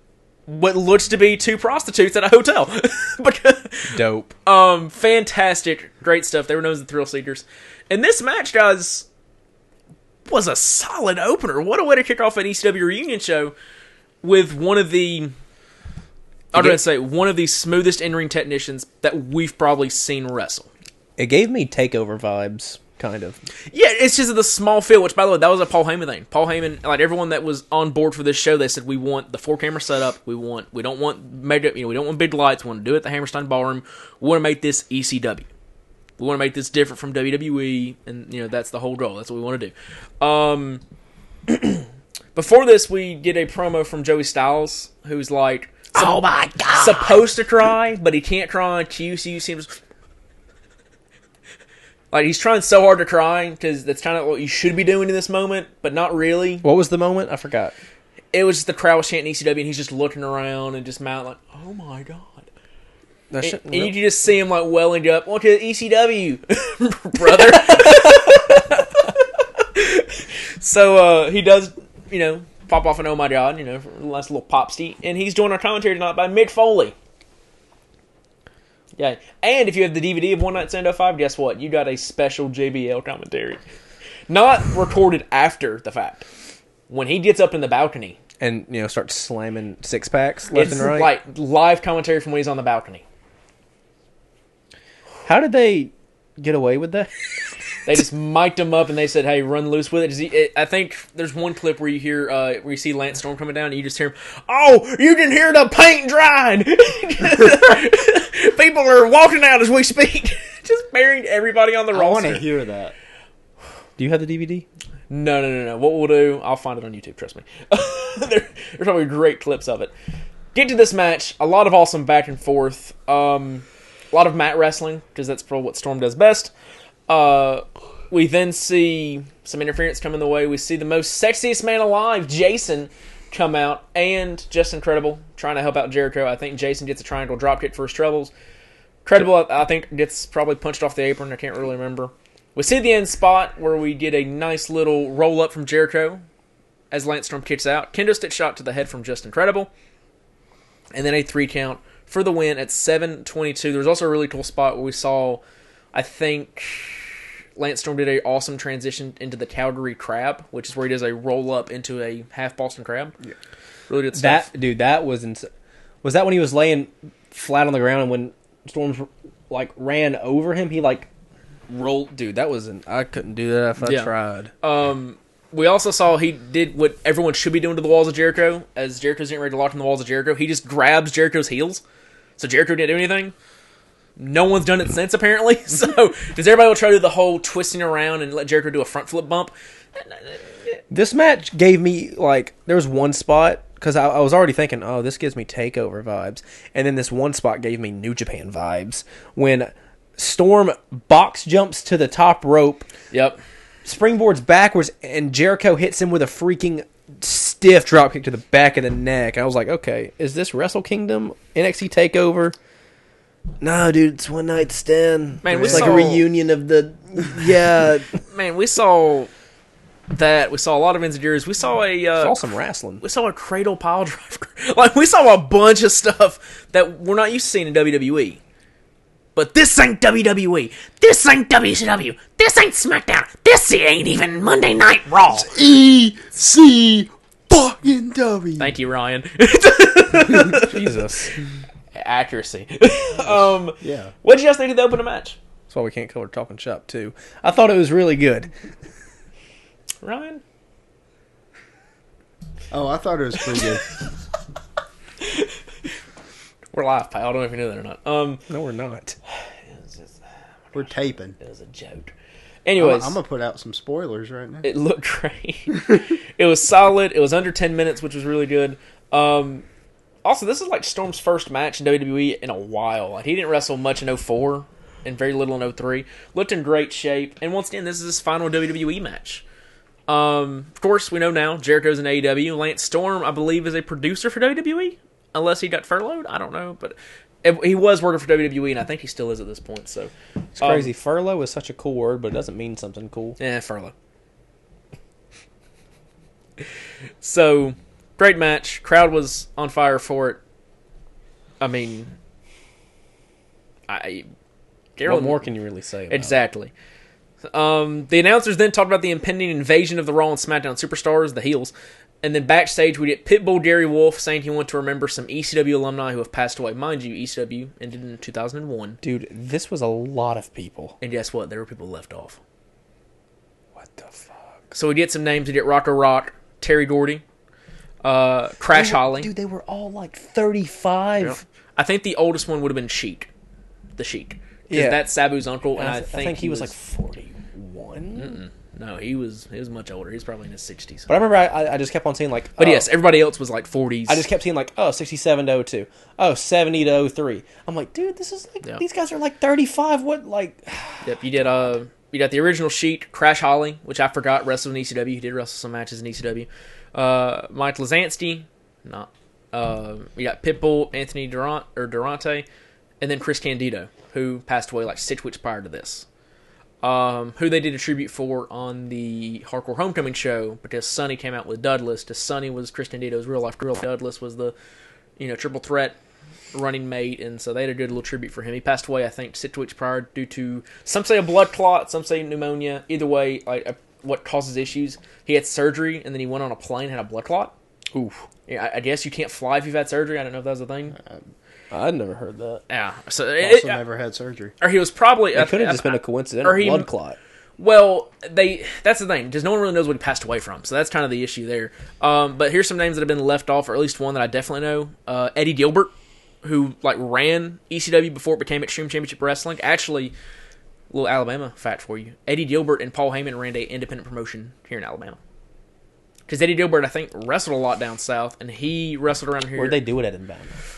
What looks to be two prostitutes at a hotel, because Dope. um, fantastic, great stuff. They were known as the Thrill Seekers, and this match, guys, was a solid opener. What a way to kick off an ECW reunion show with one of the. I'm going to say one of the smoothest in-ring technicians that we've probably seen wrestle. It gave me takeover vibes, kind of. Yeah, it's just the small field. Which, by the way, that was a Paul Heyman thing. Paul Heyman, like everyone that was on board for this show, they said we want the four camera setup. We want we don't want mega, you know, we don't want big lights. We want to do it at the Hammerstein Ballroom. We want to make this ECW. We want to make this different from WWE, and you know that's the whole goal. That's what we want to do. Um, before this, we get a promo from Joey Styles, who's like, "Oh my god," supposed to cry, but he can't cry on cue. So you see him just- like he's trying so hard to cry because that's kind of what you should be doing in this moment, but not really. What was the moment? I forgot. It was just the crowd was chanting ECW, and he's just looking around and just mount like, "Oh my god." And, That shit- and you can just see him like welling up. What to ECW, brother? so uh, he does, you know, pop off an oh my god, you know, for a nice little popsty, and he's doing our commentary tonight by Mick Foley. Yeah, and if you have the DVD of One Night Stand 05, guess what? You got a special JBL commentary, not recorded after the fact. When he gets up in the balcony, and you know, start slamming six packs left it's and right. like live commentary from when he's on the balcony. How did they get away with that? They just mic'd him up and they said, "Hey, run loose with it." 'Cause he- it- I think there's one clip where you hear uh, where you see Lance Storm coming down, and you just hear him, "Oh, you can hear the paint drying. People are walking out as we speak." just burying everybody on the I want to roster. hear that. Do you have the DVD? No, no, no, no. What we'll do, I'll find it on YouTube. Trust me. there, there's probably great clips of it. Get to this match. A lot of awesome back and forth. Um, a lot of mat wrestling because that's probably what Storm does best. Uh, we then see some interference coming the way. We see the most sexiest man alive, Jason, come out and just incredible trying to help out Jericho. I think Jason gets a triangle dropkick for his troubles. Credible, I- I think, gets probably punched off the apron. I can't really remember. We see the end spot where we get a nice little roll up from Jericho as Lance Storm kicks out. Kendo stick shot to the head from Just Incredible. And then a three count for the win at 722. There was also a really cool spot where we saw, I think, Lance Storm did a awesome transition into the Calgary Crab, which is where he does a roll up into a half Boston Crab. Yeah. Really good stuff. That dude, that was ins- was that when he was laying flat on the ground and when storms like ran over him, he like rolled. Dude, that was an I couldn't do that if I Yeah. tried. Um, we also saw he did what everyone should be doing to the walls of Jericho. As Jericho's getting ready to lock in the walls of Jericho, he just grabs Jericho's heels. So Jericho didn't do anything. No one's done it since, apparently. So, does everybody will try to do the whole twisting around and let Jericho do a front flip bump? This match gave me like there was one spot because I, I was already thinking, oh, this gives me takeover vibes, and then this one spot gave me New Japan vibes when Storm box jumps to the top rope, Yep. springboards backwards, and Jericho hits him with a freaking stiff dropkick to the back of the neck. I was like, okay, is this Wrestle Kingdom NXT Takeover? No, dude, it's one night stand. Man, we it's like saw- a reunion of the yeah. Man, we saw that. We saw a lot of insecurities. We saw a uh, saw some wrestling. we saw a cradle pile driver. like we saw a bunch of stuff that we're not used to seeing in WWE. But this ain't WWE. This ain't WCW. This ain't SmackDown. This ain't even Monday Night Raw. E C fucking W. Thank you, Ryan. Jesus, Accuracy. um, yeah. what did you guys think of the opening match, That's why we can't call her Talking Shop too. I thought it was really good. Ryan? Oh, I thought it was pretty good. We're live, pal. I don't know if you knew that or not. Um, No, we're not. We're taping. it was a joke. I'm, I'm Anyways, gonna put out some spoilers right now. it looked great. it was solid. It was under ten minutes, which was really good. Um, also, this is like Storm's first match in WWE in a while. Like he didn't wrestle much in 04 and very little in 03. Looked in great shape, and once again, this is his final WWE match. Um, of course, we know now Jericho's in AEW. Lance Storm, I believe, is a producer for WWE, unless he got furloughed. I don't know, but if- he was working for WWE, and I think he still is at this point. So, It's crazy. Um, Furlough is such a cool word, but it doesn't mean something cool. yeah, furlough. so, great match. Crowd was on fire for it. I mean, I. What more can you really say? About exactly. Exactly. Um, the announcers then talked about the impending invasion of the Raw and SmackDown superstars, the heels. And then backstage, we get Pitbull Gary Wolf saying he wanted to remember some ECW alumni who have passed away. Mind you, ECW ended in 2001. Dude, this was a lot of people. And guess what? There were people left off. What the fuck? So we get some names. We get Rocco Rock, Terry Gordy, uh, Crash Holly. Dude, they were all like 35. I think the oldest one would have been Sheik, the Sheik. Yeah, Yeah. that's Sabu's uncle, and, I, I, th- I think he was, like 41. like no, he was he was much older. He was probably in his sixties. But But, I remember I, I- I just kept on seeing like. oh, yes, everybody else was like forties. I just kept seeing like, oh, 67 to 02. Oh, 70 to 03. I'm like, dude, this is like, Yeah. these guys are like 35. What, like, yep. You did uh you got the original Sheik, Crash Holly, which I forgot wrestled in ECW. He did wrestle some matches in ECW. Uh, Mike Lazansky, not. Uh, you got Pitbull, Anthony Durant or Durante, and then Chris Candido, who passed away like six weeks prior to this. um, who they did a tribute for on the Hardcore Homecoming show because Sonny came out with Douglas. Because Sonny was Chris Candido's real life girl. Douglas was the, you know, triple threat running mate, and so they had a good little tribute for him. He passed away, I think, six weeks prior due to some say a blood clot, some say pneumonia. Either way, like uh, what causes issues. He had surgery, and then he went on a plane and had a blood clot. Oof. Yeah, I, I guess you can't fly if you've had surgery. I don't know if that was a thing. Uh, I'd never heard that. Yeah. So Also, it, it, never had surgery. or he was probably I- It could have I- just been a coincidental or he- blood clot. Well, they that's the thing, because no one really knows what he passed away from, so that's kind of the issue there. Um, but here's some names that have been left off, or at least one that I definitely know: uh, Eddie Gilbert, who like ran ECW before it became Extreme Championship Wrestling. Actually, little Alabama fact for you: Eddie Gilbert and Paul Heyman ran a independent promotion here in Alabama. because Eddie Dilbert I think wrestled a lot down south, and he wrestled around here. Where'd they do it at Inbound?